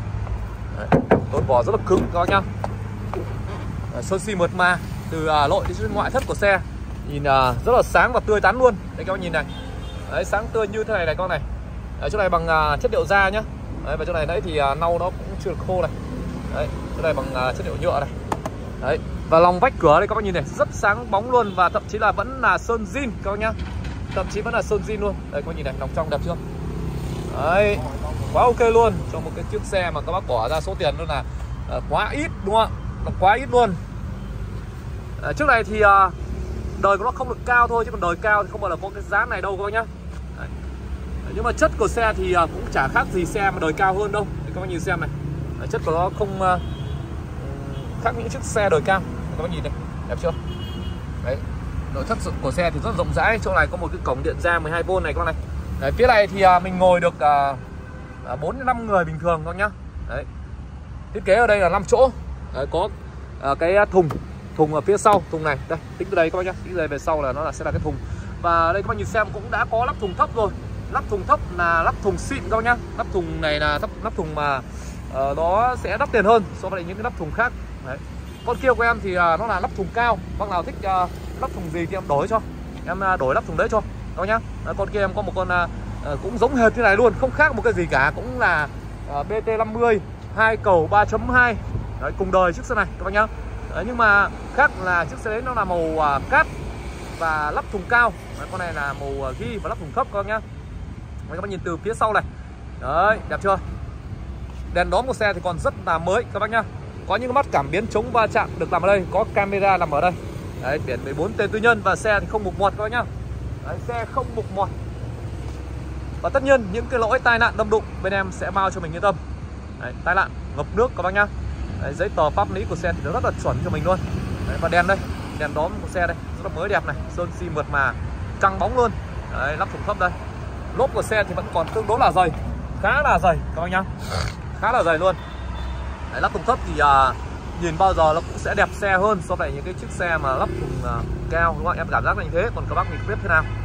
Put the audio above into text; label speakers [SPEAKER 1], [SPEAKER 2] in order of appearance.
[SPEAKER 1] Đấy, tôn vỏ rất là cứng các bác nhá. À, sơn xi mượt mà từ à, nội đến ngoại thất của xe. Nhìn à, rất là sáng và tươi tắn luôn. Đây các bác nhìn này. Đấy, sáng tươi như thế này này con này. Đấy, chỗ này bằng à, chất liệu da nhá. Đấy, và chỗ này nãy thì à, nâu nó cũng chưa được khô này đấy chỗ này bằng uh, chất liệu nhựa này. Đấy và lòng vách cửa đây các bác nhìn này rất sáng bóng luôn và thậm chí là vẫn là sơn zin các bác nhá. Thậm chí vẫn là sơn zin luôn. Đây các bác nhìn này lòng trong đẹp chưa? Đấy quá ok luôn. Cho một cái chiếc xe mà các bác bỏ ra số tiền luôn là uh, quá ít đúng không ạ? Quá ít luôn. Uh, trước này thì uh, đời của nó không được cao thôi chứ còn đời cao thì không bao giờ có cái giá này đâu các bác nhá. Đấy. nhưng mà chất của xe thì uh, cũng chả khác gì xe mà đời cao hơn đâu. Thì các bác nhìn xem này. Ờ, chất của nó không uh, khác những chiếc xe đời cao các bác nhìn này đẹp chưa? Đấy nội thất của xe thì rất rộng rãi. Chỗ này có một cái cổng điện ra 12V này các bạn này. Đấy, phía này thì uh, mình ngồi được uh, 4 5 người bình thường các nhá. Đấy thiết kế ở đây là 5 chỗ. Đấy, có uh, cái thùng thùng ở phía sau thùng này. Đây tính từ đây các bác nhá. Tính từ đây về sau là nó là sẽ là cái thùng. Và đây các bác nhìn xem cũng đã có lắp thùng thấp rồi. Lắp thùng thấp là lắp thùng xịn các bác nhá. Lắp thùng này là lắp, lắp thùng mà uh, nó sẽ đắt tiền hơn so với những cái nắp thùng khác. Đấy. con kia của em thì uh, nó là nắp thùng cao. Bác nào thích uh, nắp thùng gì thì em đổi cho. Em uh, đổi nắp thùng đấy cho. Đó nhá. Uh, con kia em có một con uh, cũng giống hệt như này luôn không khác một cái gì cả. Cũng là uh, BT50 hai cầu 3.2 đấy cùng đời chiếc xe này các bác nhá. Đấy, nhưng mà khác là chiếc xe đấy nó là màu uh, cát và lắp thùng cao. Đấy, con này là màu ghi và lắp thùng thấp các bác nhá. Đấy, các bác nhìn từ phía sau này. Đấy đẹp chưa? Đèn đóm của xe thì còn rất là mới các bác nhá. Có những mắt cảm biến chống va chạm được làm ở đây có camera nằm ở đây. Đấy biển 14 tên tư nhân và xe thì không mục mọt các bác nhá. Đấy, xe không mục mọt. Và tất nhiên những cái lỗi tai nạn đâm đụng bên em sẽ bao cho mình yên tâm. Đấy, tai nạn ngập nước các bác nhá. Đấy, giấy tờ pháp lý của xe thì nó rất là chuẩn cho mình luôn. Đấy, và đèn đây đèn đóm của xe đây rất là mới đẹp này sơn xi mượt mà căng bóng luôn. Đấy, lắp thùng thấp đây. Lốp của xe thì vẫn còn tương đối là dày khá là dày các bác nhá khá là dày luôn. Đấy, lắp thùng thấp thì à, nhìn bao giờ nó cũng sẽ đẹp xe hơn so với những cái chiếc xe mà lắp thùng à, cao đúng không em cảm giác là như thế. Còn các bác nhìn biết thế nào.